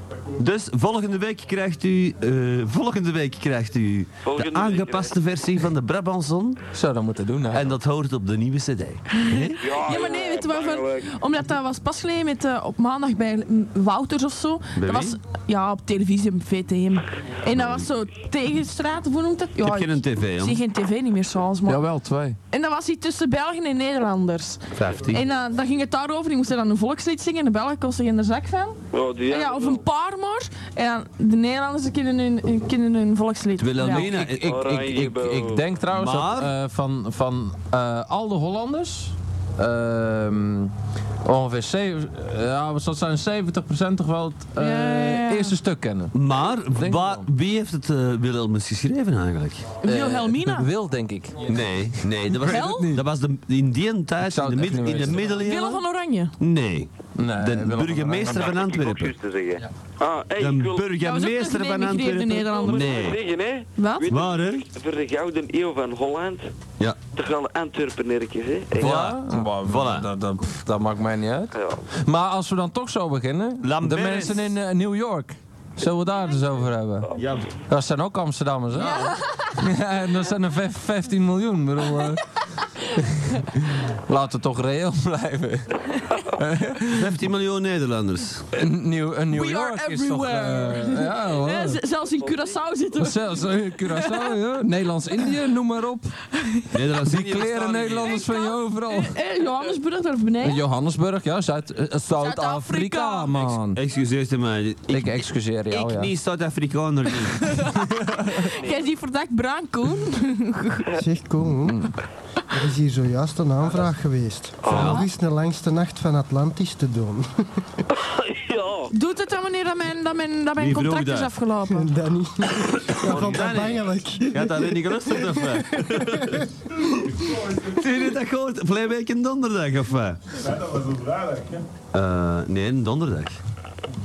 Dus volgende week krijgt u, eh, volgende week krijgt u de Volgende week aangepaste versie van de Brabantson. Zou dat moeten doen, hè? En dat hoort op de nieuwe cd. Ja, maar nee, weet je waarvan? Omdat dat was pas geleden met, eh, op maandag bij mm, Wouters of zo. wie? dat was Ja, op televisie, op VTM. En dat was zo tegenstraat, hoe noemt dat? Ja, Ik heb geen tv, ik zie jong. geen tv niet meer s'avonds, maar... Jawel, twee. En dat was hij tussen Belgen en Nederlanders. 15. En eh, dan ging het daarover, die moesten dan een volkslied zingen, de Belgen kosten er geen zak van. Oh, die Ja, of een paar maar. En dan de Nederlanders kunnen hun, kunnen hun volkslied. Wilhelmina, Ja. ik, Ik, ik, ik, ik denk trouwens dat Maar- eh, van, van eh, al de Hollanders. ehm, ongeveer zeven- eh, ja, wat zal het zijn 70% toch wel het eh, Ja, ja, ja. eerste stuk kennen. maar Denk waar, wel. wie heeft het eh Wilhelmus geschreven eigenlijk? Wilhelmina. Eh, Wil, denk ik. Nee, nee, dat was, Wel? dat was de, in die tijd, in zou de, het echt mid, niet in de weten. Willem middeleeuwen. van Oranje. Nee, de Nee, Willem- burgemeester van Ik ook Antwerpen. juist te zeggen. Ah, hey, De ik wil... burgemeester Ja, we van zoeken een Antwerpen. Nederlander. Nee. Zeggen, hè. Wat? Weet- Waar, hè? Voor de gouden eeuw van Holland, Ja. toch wel Antwerpen ergens, hè. Voilà. Maar Voilà. Dat, dat, pff, dat maakt me mij niet uit. Ja. Maar als we dan toch zo beginnen, de Lambert. mensen in eh, New York. Zullen we daar dus over hebben? Ja, Dat zijn ook Amsterdammers, hè? Ja. en dat zijn er vijf- 15 miljoen. Ik Bedoel, eh. Laten we toch reëel blijven. 15 miljoen Nederlanders. Een New, een New We are York is toch... eh, everywhere. ja, hoor. Ja, Eh, z- zelfs Oh. in Curaçao zitten we. Zelfs eh, Curaçao, ja. Nederlands-Indië, noem maar op. Nederlands Die kleren Nederlanders van je overal. Eh, Johannesburg, daar beneden. Johannesburg, ja, Zuid- eh, Zuid-Afrika, Zuid-Afrika. man. Excuseer mij. Ik excuseer jou, ja. Zuid-Afrikaner niet. Jij ziet verdacht bruin, Koen. Zeg, Koen. Mm. Er is hier zojuist een aanvraag geweest. Ah. Wat is de langste nacht van Atlantis te doen? Ja. Doet het dan wanneer dat mijn, dat mijn, dat mijn Wie vroeg contract is dat? afgelopen? Dat niet. Dat vond dat Danny. bangelijk. Gaat alleen niet gerust of wat? Zie je dat gehoord? Vorige week een donderdag of wat? dat was een vrijdag, Nee, een donderdag.